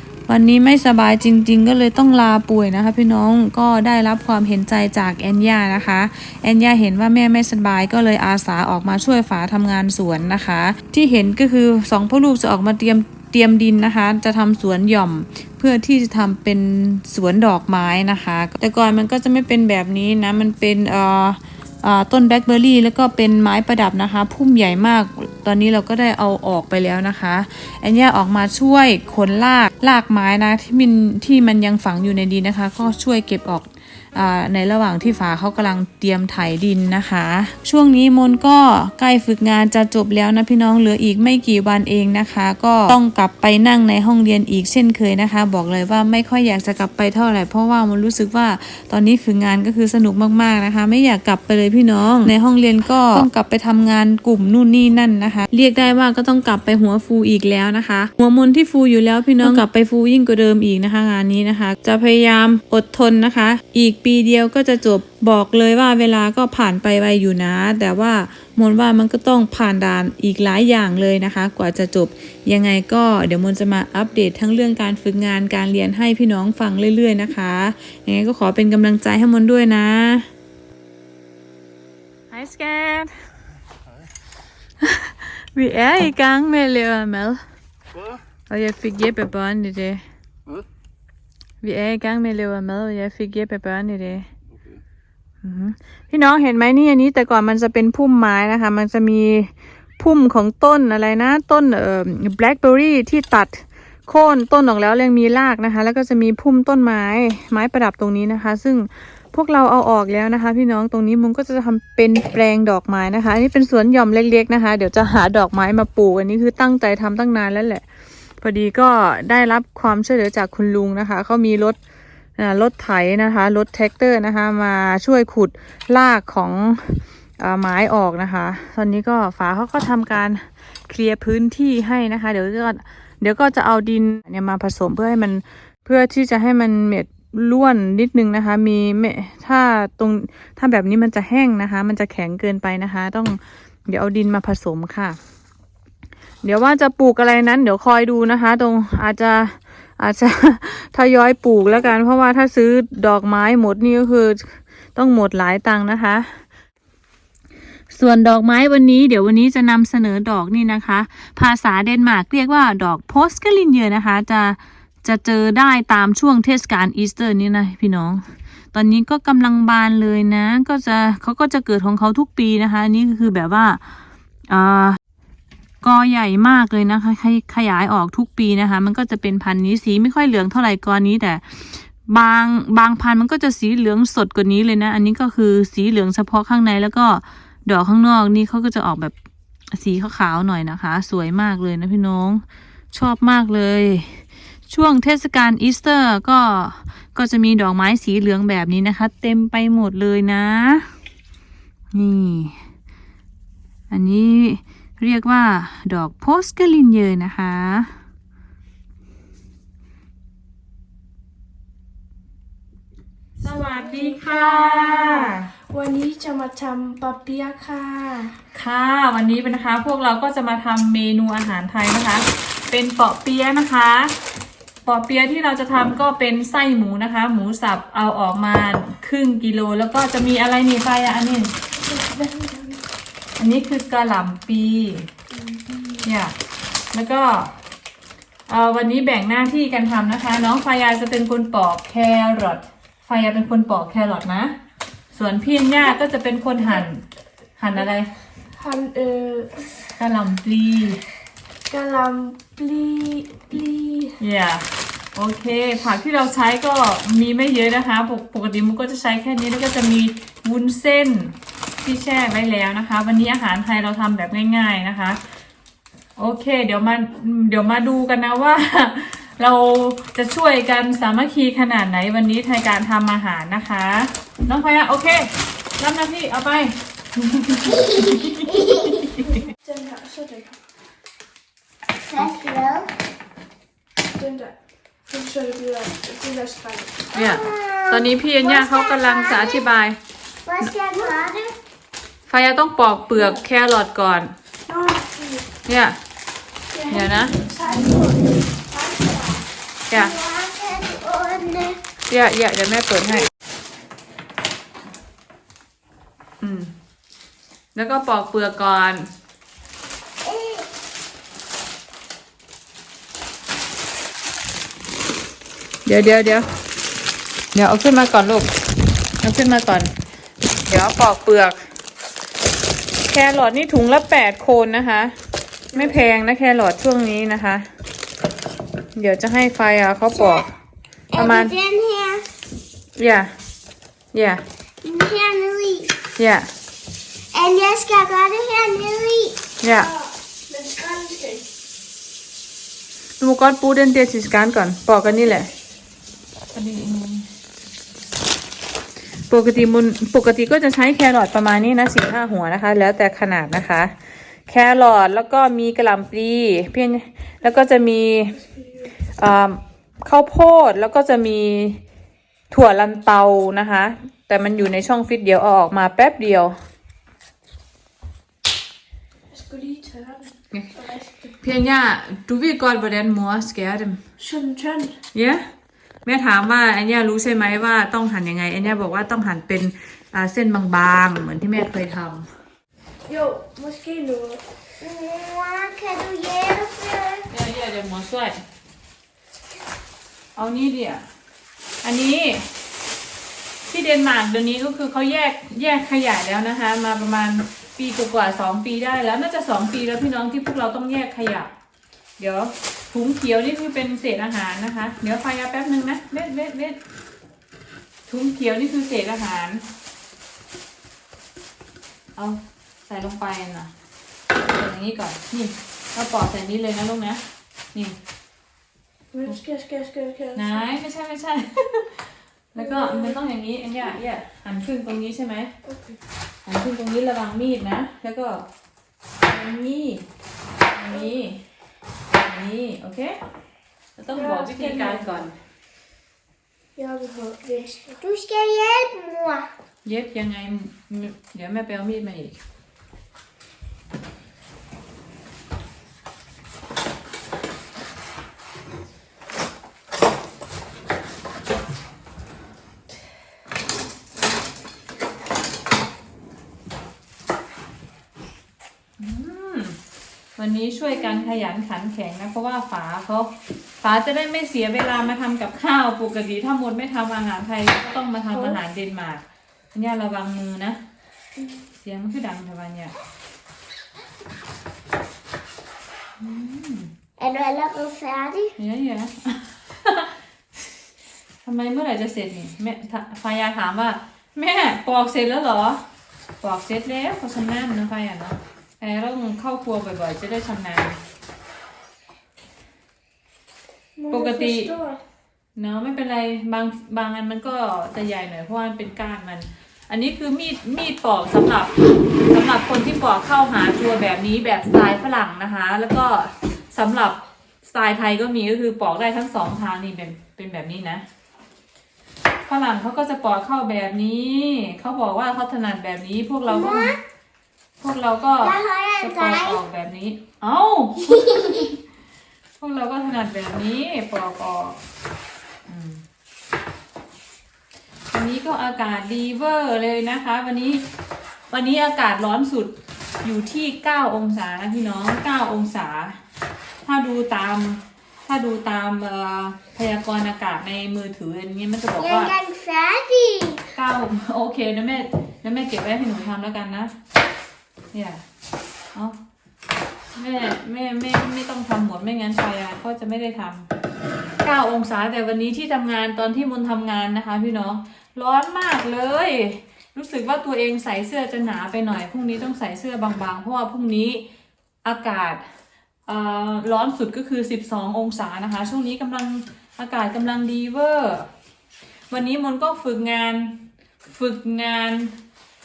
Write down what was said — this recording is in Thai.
วันนี้ไม่สบายจริง ๆ ก็เลยต้องลาป่วยนะคะ พี่น้องก็ได้รับความเห็นใจจากแอนยานะคะ แอนยาเห็นว่าแม่ไม่สบายก็เลยอาสาออกมาช่วยฝาทำงานสวนนะคะ ที่เห็นก็คือสองพ่อลูกจะออกมาเตรียมเตรียมดินนะคะ จะทำสวนหย่อมเพื่อที่จะทำเป็นสวนดอกไม้นะคะ แต่ก่อนมันก็จะไม่เป็นแบบนี้นะมันเป็นเอ่ออ่าต้นแบล็คเบอร์รี่แล้วก็เป็นไม้ประดับนะคะ พุ่มใหญ่มาก ตอนนี้เราก็ได้เอาออกไปแล้วนะคะแอนย่าออกมาช่วยขนลากลากไม้นะที่มันที่มันยังฝังอยู่ในดินนะคะ ก็ช่วยเก็บออก ในระหว่างที่ฝาเขากำลังเตรียมไถดินนะคะ ช่วงนี้มนก็ใกล้ฝึกงานจะจบแล้วนะพี่น้องเหลืออีกไม่กี่วันเองนะคะ ก็ต้องกลับไปนั่งในห้องเรียนอีกเช่นเคยนะคะ บอกเลยว่าไม่ค่อยอยากจะกลับไปเท่าไหร่เพราะว่ามันรู้สึกว่าตอนนี้ฝึกงานก็คือสนุกมากๆนะคะ ไม่อยากกลับไปเลยพี่น้อง ในห้องเรียนก็ต้องกลับไปทำงานกลุ่มนู่นนี่นั่นนะคะ เรียกได้ว่าก็ต้องกลับไปหัวฟูอีกแล้วนะคะ หัวมนที่ฟูอยู่แล้วพี่น้องกลับไปฟูยิ่งกว่าเดิมอีกนะคะ งานนี้นะคะ จะพยายามอดทนนะคะ อีกปีเดียวก็จะจบบอกเลยว่าเวลาก็ผ่านไปไวอยู่นะ แต่ว่ามนว่ามันก็ต้องผ่านด่านอีกหลายอย่างเลยนะคะ กว่าจะจบยังไงก็เดี๋ยวมนจะมาอัปเดตทั้งเรื่องการฝึกงานการเรียนให้พี่น้องฟังเรื่อย ๆ นะคะยังไงก็ขอเป็นกำลังใจให้มนด้วยนะ Hej skat Vi er i gang med at lave mad Hvad? og jeg fik Jeppe børn i dag Hvad? Vi er i gang med at lave mad og jeg fik Jeppe børn i dag อื Okay. อหือพี่น้องเห็นไหมนี่อันนี้แต่ก่อนมันจะเป็นพุ่มไม้นะคะ มันจะมีพุ่มของต้นอะไรนะ ต้นเอ่อ blackberry ที่ตัดโค่นต้นออกแล้วยังมีรากนะคะ แล้วก็จะมีพุ่มต้นไม้ไม้ประดับตรงนี้นะคะ ซึ่งพวกเราเอาออกแล้วนะคะ พี่น้องตรงนี้มุงก็จะทำเป็นแปลงดอกไม้นะคะอันนี้เป็นสวนหย่อมเล็กๆนะคะ เดี๋ยวจะหาดอกไม้มาปลูกอันนี้คือตั้งใจทำตั้งนานแล้วแหละพ อดีก็ได้รับความช่วยเหลือจากคุณลุงนะคะเขามีรถรถไถนะคะรถแท็กเตอร์นะคะมาช่วยขุดรากของอไม้ออกนะคะ ตอนนี้ก็ฝาเขาก็ทำการเคลียร์พื้นที่ให้นะคะ เดี๋ยวก็เดี๋ยวก็จะเอาดินเนี่ยมาผสมเพื่อให้มันเพื่อที่จะให้มันเม็ดล้วนนิดนึงนะคะ มีเมถ้าตรงถ้าแบบนี้มันจะแห้งนะคะ มันจะแข็งเกินไปนะคะ ต้องเดี๋ยวเอาดินมาผสมค่ะ เดี๋ยวว่าจะปลูกอะไรนั้น เดี๋ยวคอยดูนะคะ ตรงอาจจะอาจจะทยอยปลูกแล้วกัน เพราะว่าถ้าซื้อดอกไม้หมดนี่ก็คือต้องหมดหลายตังค์นะคะ ส่วนดอกไม้วันนี้ เดี๋ยววันนี้จะนำเสนอดอกนี่นะคะ ภาษาเดนมาร์กเรียกว่าดอกโพสกลินเยอนะคะ จะจะเจอได้ตามช่วงเทศกาลอีสเตอร์นี่นะพี่น้อง ตอนนี้ก็กำลังบานเลยนะ ก็จะเขาก็จะเกิดของเขาทุกปีนะคะนนี่ก็คือแบบว่าอ่า กอใหญ่มากเลยนะคะขยขยายออกทุกปีนะคะ มันก็จะเป็นพันธุ์นี้สีไม่ค่อยเหลืองเท่าไหร่กอนี้แต่บางบางพันธุ์มันก็จะสีเหลืองสดกว่านี้เลยนะ อันนี้ก็คือสีเหลืองเฉพาะข้างในแล้วก็ดอกข้างนอกนี่เขาก็จะออกแบบสีขาวๆหน่อยนะคะ สวยมากเลยนะพี่น้องชอบมากเลย ช่วงเทศกาลอีสเตอร์ก็ก็จะมีดอกไม้สีเหลืองแบบนี้นะคะ เต็มไปหมดเลยนะ นี่ อันนี้ เรียกว่าดอกโพสกลินเยอนะคะ สวัสดีค่ะ วันนี้จะมาทำปาเปียะค่ะ ค่ะ วันนี้เป็นนะคะพวกเราก็จะมาทำเมนูอาหารไทยนะคะ เป็นเปาะเปี๊ยะนะคะเปาะเปี๊ยะที่เราจะทำก็เป็นไส้หมูนะคะ หมูสับเอาออกมาครึ่งกิโล แล้วก็จะมีอะไรนี่ไปอะอันนี้ อันนี้คือกระหล่ำปีเนี่ยแล้วก็เอ่อวันนี้แบ่งหน้าที่กันทำนะคะ น้องฟายาจะเป็นคนปอกแครอทฟายาเป็นคนปอกแครอทนะ ส่วนพี่ย่าก็จะเป็นคนหั่นหั่นอะไรฮันเออกระหล่ำปลีกะหล่ำปลีปลี yeah โอเคผักที่เราใช้ก็มีไม่เยอะนะคะปกปกติมุกก็จะใช้แค่นี้แล้วก็จะมีวุ้นเส้น ที่แช่ไว้แล้วนะคะ วันนี้อาหารไทยเราทำแบบง่าย ๆนะคะ โอเค เดี๋ยวมาเดี๋ยวมาดูกันนะว่า เราจะช่วยกันสามัคคีขนาดไหนวันนี้ในการทำอาหารนะคะ น้องพายะโอเครับหน้าที่เอาไป Den her, så den her. Først hvad? Den der. Den så det bliver, den der skrald. เนี่ยตอนนี้พี่เอ็นย่าเขากำลังจะอธิบาย Hvor skal jeg gøre det? ฟายาต้องปอกเปลือกแครอทก่อน เนี่ย det Ja, da. Tag på. อย่าอย่าอย่าเดี๋ยวแม่เปิดให้ อืม แล้วก็ปอกเปลือกก่อน เดี๋ยวเดี๋ยวเดี๋ยวเดี๋ยวเอาขึ้นมาก่อนลูก เอาขึ้นมาก่อน เดี๋ยวปอกเปลือก ครอทนี่ถุงละแปดโคนนะคะ ไม่แพงนะแครอทช่วงนี้นะคะ เดี๋ยวจะให้ไฟอะเขาปอกประมาณ Er det den her? อย่าอย่า Den her nede i. อย่า And jeg skal gøre det her nede i. อย่า Men skralden skal ikke. ดูมก้อนปูเดนเตียสิสการก่อนปอกกันนี่แหละ ปกติมุนปกติก็จะใช้แครอทประมาณนี้นะสี่ห้าหัวนะคะ แล้วแต่ขนาดนะคะ แครอทแล้วก็มีกระหล่ำปลีเพียงแล้วก็จะมีอ่าข้าวโพดแล้วก็จะมีถั่วลันเตานะคะ แต่มันอยู่ในช่องฟิตเดียวเอาออกมาแป๊บเดียว Jeg skulle lige tørre den. Og vaske den. เพียงย่า du ved godt hvordan mor skærer dem Sådan tynd. เย้ แม่ถามว่าอันเนี้ยรู้ใช่ไหมว่าต้องหั่นยังไงอันเนี้ยบอกว่าต้องหั่นเป็นอ่าเส้นบางๆ เหมือนที่แม่เคยท Jo, måske noget. Mor, kan du hjælpe? ำเนี่ยเดี๋ยวหมอช่วยเอานี่เดี๋ยวอันนี้ที่เดนมาร์กเดี๋ยวนี้ก็คือเขาแยกแยกขยะแล้วนะคะ มาประมาณปีกว่าๆสองปีได้แล้ว น่าจะสองปีแล้วพี่น้องที่พวกเราต้องแยกขยะ เดี๋ยวถุงเขียวนี่คือเป็นเศษอาหารนะคะ เดี๋ยวไฟยาแป๊บนึงนะเวทเวทเวทถุงเขียวนี่คือเศษอาหาร เอาใส่ลงไปนะใส่อย่างนี้ก่อน นี่เราปอกใส่นี้เลยนะลูกนะ นี่ Men skal, skal, skal, skal. นายไม่ใช่ไม่ใช่ แล้วก็มันต้องอย่างนี้อันเนี้ยเนี้ยหันครึ่งตรงนี้ใช่ไหม Okay. หันครึ่งตรงนี้ระวังมีดนะ แล้วก็อย่างนี้อย่างนี้อย่าง นี้ โอเคเราต้องบอกวิธีการก่อน Jeg vil have væske. Du skal hjælpe, mor. เย็บยังไง เดี๋ยวแม่ไปเอามีดมาอีก อืม วันนี้ช่วยกันขยันขันแข็งนะเพราะว่าฝาเขาฝาจะได้ไม่เสียเวลามาทำกับข้าวปกติถ้ามดไม่ทำอาหารไทยก็ต้องมาทำอาหารเดนมาร์กอันเนี้ยระวังมือนะ เสียงมันคือดังทำไมเนี่ย Er du allerede færdig? เดี๋ยวเดี๋ยวทำไมเมื่อไหร่จะเสร็จนี่แม่ถฟายาถามว่า แม่ปอกเสร็จแล้วเหรอ ปอกเสร็จแล้วเขาชำนาญนะฟายาเนาะ แอร์ต้องเข้าครัวบ่อยๆ จะได้ชำนาญ Må Bugatti. jeg forstå? เนาะไม่เป็นไรบางบางอันมันก็จะใหญ่หน่อยเพราะว่ามันเป็นก้านมัน อันนี้คือมีดมีดปอกสำหรับสำหรับคนที่ปอกเข้าหาตัวแบบนี้แบบสไตล์ฝรั่งนะคะ แล้วก็สำหรับสไตล์ไทยก็มีก็คือปอกได้ทั้งสองทางนี่เป็นเป็นแบบนี้นะฝรั่งเขาก็จะปอกเข้าแบบนี้ เขาบอกว่าเขาถนัดแบบนี้พวกเราก็ พวกเราก็ Jeg holder จะ en ปอก dig. ออกแบบนี้ เอ้า พวกเราก็ถนัดแบบนี้ปอกออกอืมวันนี้ก็อากาศดีเวอร์เลยนะคะ วันนี้ วันนี้อากาศร้อนสุดอยู่ที่9องศานะพี่น้อง9องศา ถ้าดูตาม ถ้าดูตามเอ่อพยากรณ์อากาศในมือถืออันนี้มันจะบอก Jeg er ว่า engang færdig. เก้าโอเคเดี๋ยวแม่เดี๋ยวแม่เก็บไว้ให้หนูทำแล้วกันนะ เนี่ยเอาแม่แม่แม่ไม่ต้องทำหมดไม่งั้นไฟอะก็จะไม่ได้ทำเก้าองศาแต่วันนี้ที่ทำงานตอนที่มนทำงานนะคะ พี่น้องร้อนมากเลย รู้สึกว่าตัวเองใส่เสื้อจะหนาไปหน่อยพรุ่งนี้ต้องใส่เสื้อบางๆ เพราะว่าพรุ่งนี้อากาศอ่อร้อนสุดก็คือ 12 องศานะคะ ช่วงนี้กำลังอากาศกำลังดีเวอร์ วันนี้มนก็ฝึกงาน ฝึกงาน